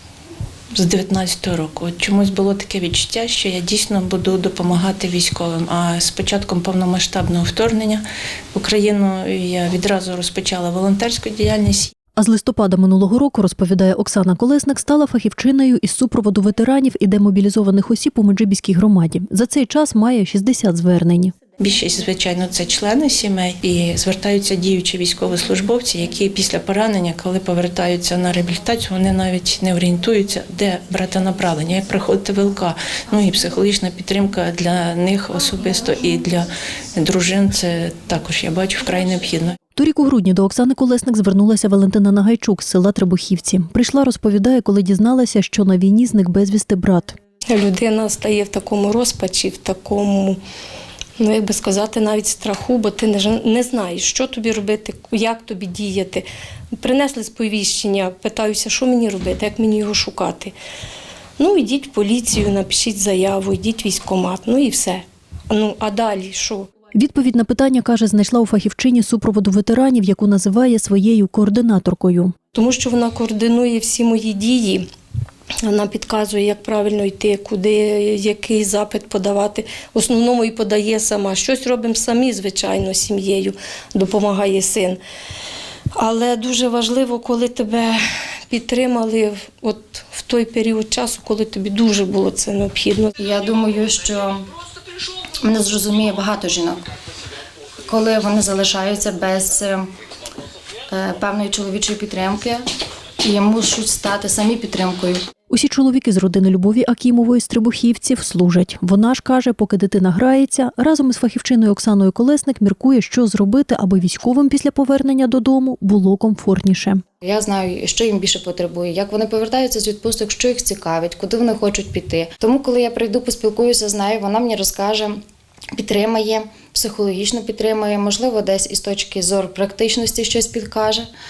з 19-го року. От чомусь було таке відчуття, що я дійсно буду допомагати військовим. А з початком повномасштабного вторгнення в Україну я відразу розпочала волонтерську діяльність. А з листопада минулого року, розповідає Оксана Колесник, стала фахівчиною із супроводу ветеранів і демобілізованих осіб у Меджибіській громаді. За цей час має 60 звернень. Більшість, звичайно, це члени сімей і звертаються діючі військовослужбовці, які після поранення, коли повертаються на реабілітацію, вони навіть не орієнтуються, де брати направлення, як проходити ВЛК. Ну і психологічна підтримка для них особисто і для дружин. Це також я бачу вкрай необхідно. Торік у грудні до Оксани Колесник звернулася Валентина Нагайчук з села Требухівці. Прийшла, розповідає, коли дізналася, що на війні зник безвісти брат. Людина стає в такому розпачі, в такому, ну як би сказати, навіть страху, бо ти не, не знаєш, що тобі робити, як тобі діяти. Принесли сповіщення, питаюся, що мені робити, як мені його шукати. Ну, йдіть в поліцію, напишіть заяву, йдіть в військкомат, ну і все. Ну, а далі що? Відповідь на питання каже, знайшла у фахівчині супроводу ветеранів, яку називає своєю координаторкою. Тому що вона координує всі мої дії. Вона підказує, як правильно йти, куди, який запит подавати. В основному і подає сама. Щось робимо самі, звичайно, сім'єю, допомагає син. Але дуже важливо, коли тебе підтримали от в той період часу, коли тобі дуже було це необхідно. Я думаю, що мене зрозуміє багато жінок, коли вони залишаються без е, е, певної чоловічої підтримки і мусять стати самі підтримкою. Усі чоловіки з родини Любові Акімової з Трибухівців служать. Вона ж каже, поки дитина грається, разом із фахівчиною Оксаною Колесник міркує, що зробити, аби військовим після повернення додому було комфортніше. Я знаю, що їм більше потребує, як вони повертаються з відпусток, що їх цікавить, куди вони хочуть піти. Тому, коли я прийду, поспілкуюся з нею, вона мені розкаже, підтримає, психологічно підтримає, можливо, десь із точки зору практичності щось підкаже.